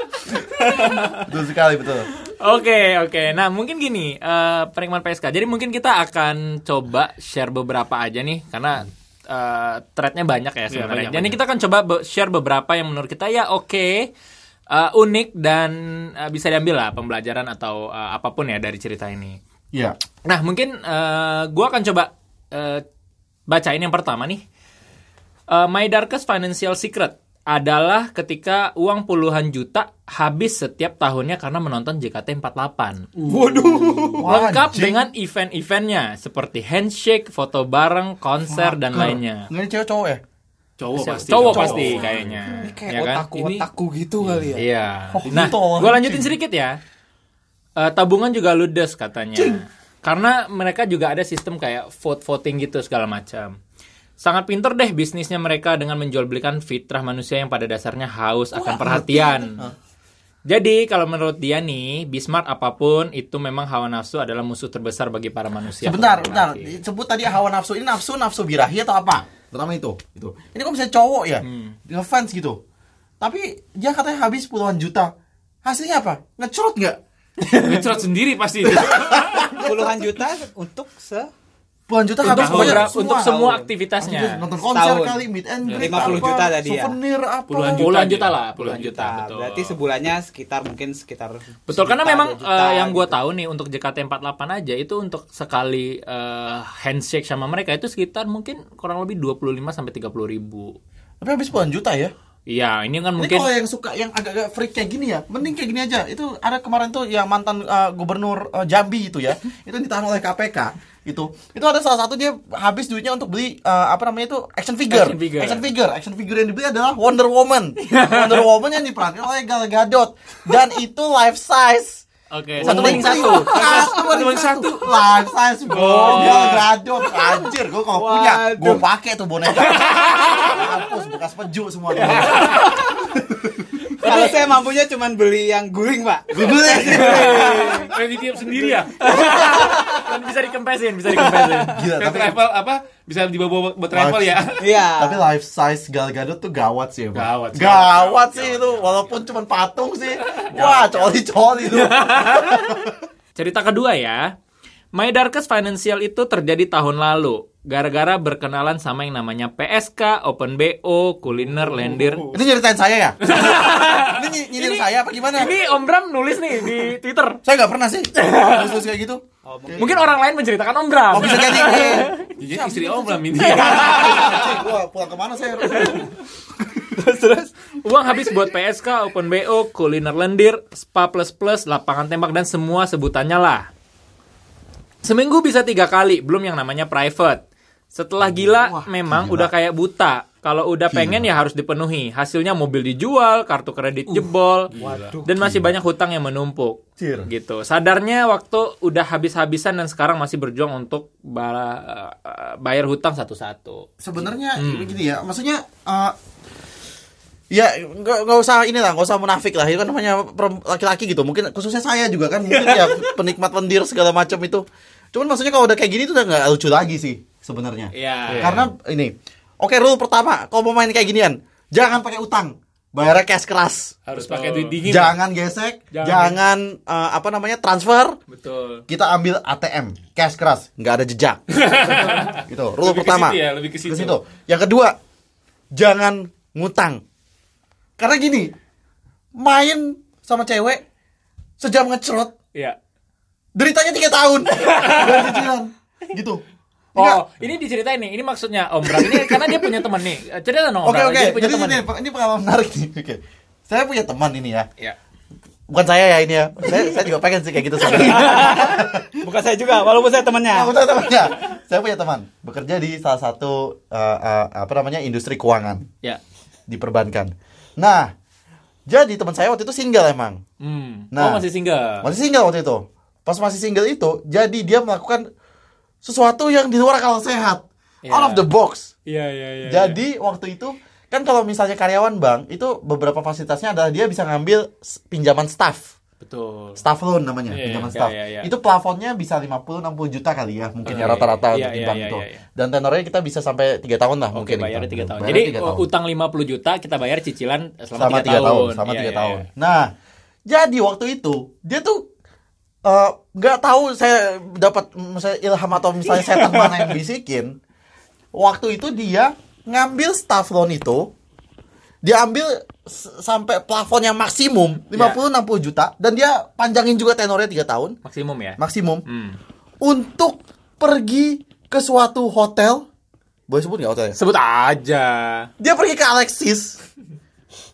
Betul sekali, betul. Oke oke, nah mungkin gini eh penikmat PSK. Jadi mungkin kita akan coba share beberapa aja nih karena eh threadnya banyak ya sebenarnya. Iya, banyak, Jadi banyak. kita akan coba be- share beberapa yang menurut kita ya oke, eh, unik dan eh, bisa diambil lah pembelajaran atau eh, apapun ya dari cerita ini. Iya. Nah mungkin eh gue akan coba eh, bacain yang pertama nih. Eh, My darkest financial secret adalah ketika uang puluhan juta habis setiap tahunnya karena menonton JKT48. Wah, Lengkap anjing. dengan event-eventnya seperti handshake, foto bareng, konser dan Fucker. lainnya. Nggak, ini cewek cowok ya? cowok pasti. Cowok pasti kayaknya. Kayak ya kan? otaku-otaku gitu kali ya. Iya. Oh, Nah, gitu, orang gue lanjutin sedikit ya. Eh, tabungan juga ludes katanya. Karena mereka juga ada sistem kayak vote voting gitu segala macam. Sangat pinter deh bisnisnya mereka dengan menjual belikan fitrah manusia yang pada dasarnya haus akan perhatian. Jadi kalau menurut dia nih, Bismarck apapun itu memang hawa nafsu adalah musuh terbesar bagi para manusia. Sebentar, bentar. Laki-laki. Sebut tadi hawa nafsu. Ini nafsu nafsu birahi atau apa? Pertama itu. Itu. Ini kok bisa cowok ya? Ngefans gitu. Tapi dia katanya habis puluhan juta. Hasilnya apa? Ngecerut nggak? Ngecerot sendiri pasti itu. Puluhan juta untuk se puluhan juta Untuk habis Tahun. bayar beberapa- untuk semua Tahun. aktivitasnya. Habis nonton konser Setahun. kali meet and greet 50 apa, juta tadi ya. souvenir apa Puluhan juta. Puluhan dia. juta lah, Puluhan puluhan juta, juta. Nah, betul. berarti sebulannya sekitar mungkin sekitar Betul karena sejuta, memang dua juta eh, yang gue gitu. tahu nih untuk JKT48 aja itu untuk sekali eh, handshake sama mereka itu sekitar mungkin kurang lebih 25 sampai 30 ribu. tapi habis puluhan juta ya Iya, ini kan ini mungkin kalau yang suka yang agak-agak freak kayak gini ya mending kayak gini aja itu ada kemarin tuh yang mantan eh, gubernur eh, Jambi itu ya itu ditahan oleh KPK itu gitu. itu ada salah satu dia habis duitnya untuk beli eh, apa namanya itu action figure. Action figure. action figure action figure yang dibeli adalah Wonder Woman Wonder Woman yang diperankan oleh Gal Gadot dan itu life size Oh. Oke, Eh, satu banding satu. Oh. Satu banding satu. Life size bro. Gal Gadot. Anjir, gue kalau punya, gue pakai tuh boneka. Hapus bekas peju semua. tuh. Kalau saya mampunya cuman beli yang guling, Pak. Gugulin. Main ditiup sendiri ya? Dan bisa dikempesin, bisa dikempesin. Gila, Kayak tapi travel apa? Bisa dibawa buat travel ya? Iya. tapi life size Gal Gadot tuh gawat sih emang. Gawat, Gawat, sih itu walaupun cuman patung sih. Wah, coli-coli lu. Cerita kedua ya. My Darkest Financial itu terjadi tahun lalu. Gara-gara berkenalan sama yang namanya PSK, Open BO, Kuliner, Lendir. Ini nyeritain saya ya? Ini ny- nyindir saya apa gimana? Ini Om Bram nulis nih di Twitter. Saya nggak pernah sih. Terus kayak gitu. Oh, mungkin. Mungkin orang lain menceritakan Om Bram. Oh bisa jadi. Eh, Jadi istri Om lah Mindy. Cik, Gua pulang kemana saya? Uang habis buat PSK, Open BO, Kuliner Lendir, Spa Plus Plus, lapangan tembak dan semua sebutannya lah. Seminggu bisa tiga kali, belum yang namanya private. Setelah gila, memang udah kayak buta. Kalau udah pengen ya harus dipenuhi. Hasilnya mobil dijual, kartu kredit Uh, jebol, dan masih banyak hutang yang menumpuk. Cir. Gitu. Sadarnya waktu udah habis-habisan dan sekarang masih berjuang untuk bala- eh, bayar hutang satu-satu. sebenarnya Hmm. gini ya maksudnya eh, ya nggak nggak usah ini lah nggak usah munafik lah itu kan namanya perem- laki-laki gitu mungkin khususnya saya juga kan mungkin ya penikmat lendir segala macam itu cuman maksudnya kalau udah kayak gini tuh udah nggak lucu lagi sih sebenarnya Iya. karena ini oke rule pertama kalau mau main kayak ginian jangan pakai utang bayarnya cash keras Harus pakai duit dingin. jangan gesek jangan, Jangan. eh, apa namanya transfer Betul. kita ambil ATM cash keras nggak ada jejak itu rule Lebih ke pertama situ ya, lebih ke situ. yang kedua jangan ngutang karena gini main sama cewek sejam ngecerot Iya. deritanya tiga tahun Dan cicilan gitu Oh, Enggak. ini diceritain nih. Ini maksudnya Om Bram ini karena dia punya teman nih. Eh, Cerita dong Om oke Bram. oke Dia punya jadi teman. ya? ini, ini pengalaman menarik nih oke saya punya teman ini ya Iya. bukan saya ya ini ya saya, saya juga pengen sih kayak gitu sebenarnya Bukan saya juga, walaupun saya Iya. Nah, temannya. betul temannya. Saya punya teman bekerja di salah satu eh, eh, apa namanya industri keuangan Ya. Iya. di perbankan. Nah, jadi teman saya waktu itu single emang. Hmm. Nah. oh, masih Iya. single. Masih single waktu itu. Pas masih single itu, jadi dia melakukan sesuatu yang di luar akal sehat. Iya. Out of the box. Iya, iya, iya. jadi waktu itu kan kalau misalnya karyawan bank itu beberapa fasilitasnya adalah dia bisa ngambil s- pinjaman staff. Betul. Staff loan namanya, Iya, pinjaman iya, staff. iya, iya. Itu plafonnya bisa 50 60 juta kali ya, mungkin ya Oke. rata-rata Iya, untuk di iya, bank iya, itu. iya, iya. Dan tenornya kita bisa sampai 3 tahun lah Oke, mungkin. bayarnya gitu. tiga tahun. Bayarnya Jadi tiga oh, tahun. utang 50 juta kita bayar cicilan selama, selama, tiga 3 tahun. tahun. selama Iya, tiga iya, tahun. iya. Nah, jadi waktu itu dia tuh eh, nggak tahu saya dapat misalnya ilham atau misalnya setan mana yang bisikin. Waktu itu dia ngambil staff loan itu, dia ambil s- sampai plafon yang maksimum Iya. 50 60 juta dan dia panjangin juga tenornya 3 tahun Maksimum ya. maksimum Hmm. untuk pergi ke suatu hotel. Boleh sebut nggak hotelnya? Sebut aja. Dia pergi ke Alexis.